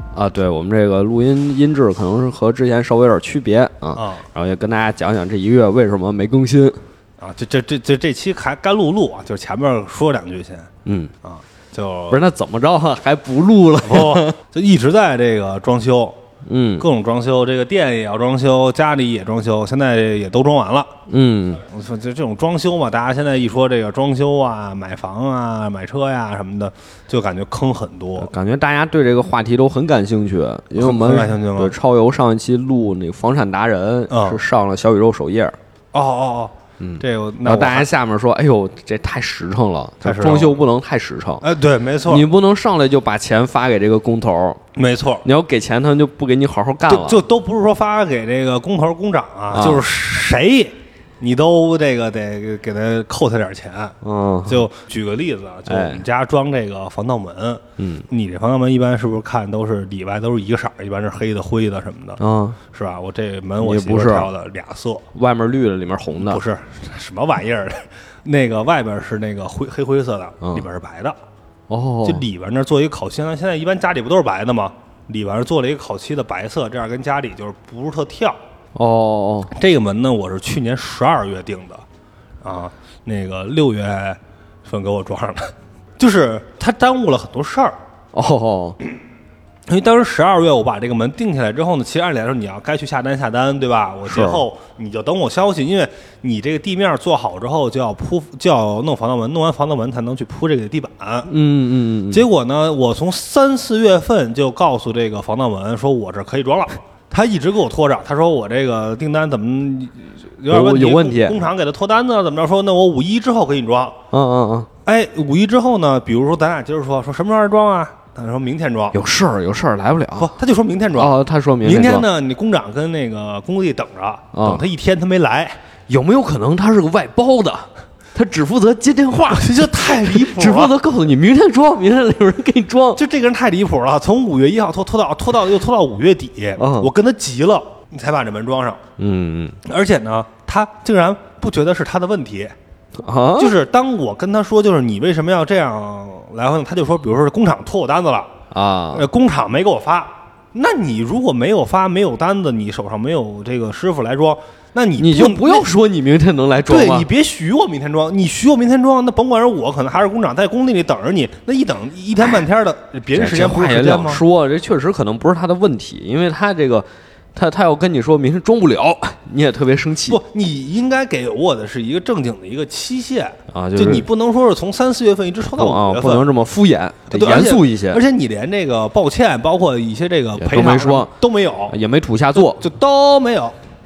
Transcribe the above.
啊，对我们这个录音音质可能是和之前稍微有点区别啊，啊然后也跟大家讲讲这一个月为什么没更新。啊，这这这这这期还干录录啊，就是前面说两句先嗯，啊，就 不是，那怎么着啊还不录了？不就一直在这个装修， 嗯各种装修，这个店也要装修，家里也装修，现在也都装完了。嗯，我说就这种装修嘛，大家现在一说这个装修啊、买房啊、买车呀、什么的，就感觉坑很多。感觉大家对这个话题都很感兴趣，因为我们很感兴趣吗对超游上一期录那个房产达人嗯是上了小宇宙首页，哦哦哦，嗯，这个然那后我大家还下面说，哎呦，这太实诚了，太实诚装了修不能太实诚。哎，对，没错，你不能上来就把钱发给这个工头，没错，你要给钱，他们就不给你好好干就了。就都不是说发给这个工头工长啊，啊就是谁你都这个得给他扣他点钱。嗯，就举个例子啊，就我哎们家装这个防盗门，嗯，你这防盗门一般是不是看都是里外都是一个色儿，一般是黑的、灰的什么的，啊，是吧？我这门我也媳妇不是挑的俩色，外面绿的，里面红的不，是什么玩意儿， 那个外边是那个灰黑灰色的，里边是白的，嗯哦就，里边那儿做一个烤漆，那现在一般家里不都是白的吗？里边儿做了一个烤漆的白色，这样跟家里就是不是特跳。哦哦，这个门呢，我是去年十二月定的，啊，那个六月份给我装上的， 就是他耽误了很多事儿。哦哦，因为当时十二月我把这个门定下来之后呢，其实按理来说你要该去下单下单，对吧？我节后你就等我消息，因为你这个地面做好之后就要铺，就要弄防盗门，弄完防盗门才能去铺这个地板。嗯嗯嗯，结果呢，我从三四月份就告诉这个防盗门说我这可以装 了，他一直给我拖着，他说我这个订单怎么有点问题，有有问题工厂给他拖单子了，怎么着？说那我五一之后给你装。嗯嗯嗯，哎，五一之后呢？比如说咱俩今儿说说什么时候装啊？他说明天装，有事儿有事儿来不了。不，他就说明天装。哦，他说明哦明天说？呢，你工长跟那个工地等着，等他一天他没来，有没有可能他是个外包的？他只负责接电话， 这就太离谱了。只负责告诉你明天装，明天有人给你装。就这个人太离谱了，从五月一号拖拖到拖到又拖到五月底，嗯我跟他急了，你才把这门装上。嗯而且呢，他竟然不觉得是他的问题，嗯啊，就是当我跟他说，就是你为什么要这样来回呢，他就说，比如说是工厂拖我单子了，啊，呃，工厂没给我发，那你如果没有发，没有单子，你手上没有这个师傅来装，那你你就不用用说你明天能来装啊对吗你？别许我明天装，你许我明天装，那甭管是我，可能还是工厂在工地里等着你，那一等一天半天的，别人时间哎这不话是也时间两吗？说，这确实可能不是他的问题，因为他这个，他他要跟你说明天装不了，你也特别生气。不，你应该给我的是一个正经的一个期限啊就就是你不能说是从三四月份一直拖到啊五，月不份，能这么敷衍，得对严肃一些而，且。而且你连这个抱歉，包括一些这个也赔都偿没什么说哎都没有，也没土下做。就都没有。